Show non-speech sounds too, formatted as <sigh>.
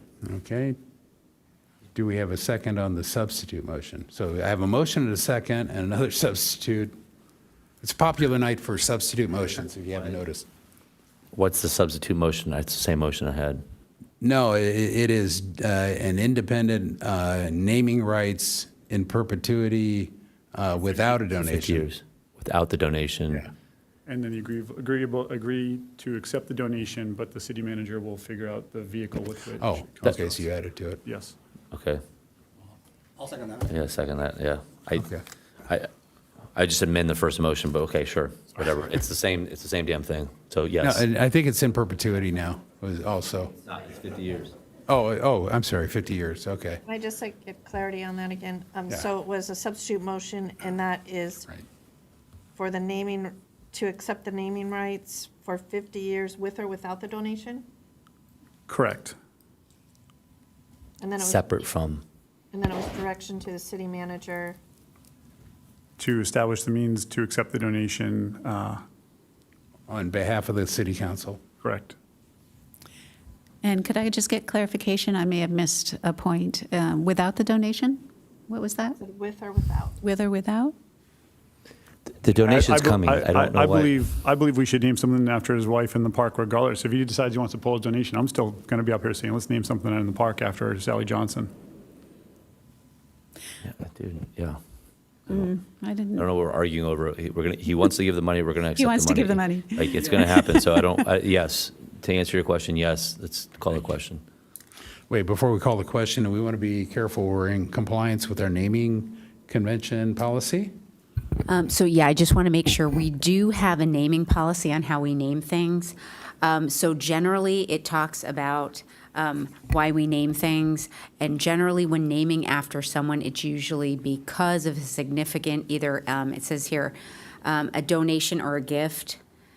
Okay. Do we have a second on the substitute motion? So I have a motion and a second and another <laughs> substitute. It's a popular night for substitute motions, if you haven't noticed. What's the substitute motion? It's the same motion I had. No, i- i- it is uh, an independent uh, naming rights in perpetuity uh, without a Fifty donation. years without the donation. And then you agree, agreeable, agree to accept the donation, but the city manager will figure out the vehicle with which. Oh, okay, so you added to it. Yes. Okay. I'll second that. Yeah, second that. Yeah. Okay. I, I, I just amend the first motion, but okay, sure, whatever. It's the same. It's the same damn thing. So No, yes. and I think it's in perpetuity now, was also. it's fifty years. Oh, oh, I'm sorry, 50 years, okay. Can I just like get clarity on that again? Um, Yeah. So it was a substitute motion, and that is Right. for the naming, to accept the naming rights for 50 years with or without the donation? Correct. And then it was, Separate from. and then it was direction to the city manager. To establish the means to accept the donation, uh, On behalf of the city council. correct. And could I just get clarification? I may have missed a point. Um, Without the donation? What was that? Is it With or without? With or without? The donation's be- coming. I, don't know I why. believe, I believe we should name something after his wife in the park regardless. If he decides he wants to pull a donation, I'm still going to be up here saying, let's name something in the park after Sally Johnson. Yeah, dude, yeah. I I didn't. don't know. We're arguing over. he- We're gonna. He wants to give the money. We're gonna. Accept wants to give the money. Like it's gonna happen. So I don't. I, yes. To answer your question, yes. Let's call the question. Wait, before we call the question, we want to be careful, we're in compliance with our naming convention policy? Um, So, yeah, I just want to make sure, we do have a naming policy on how we name things. Um, So generally, it talks about um, why we name things, and generally, when naming after someone, it's usually because of a significant, either, um, it says here, um, a donation or a gift.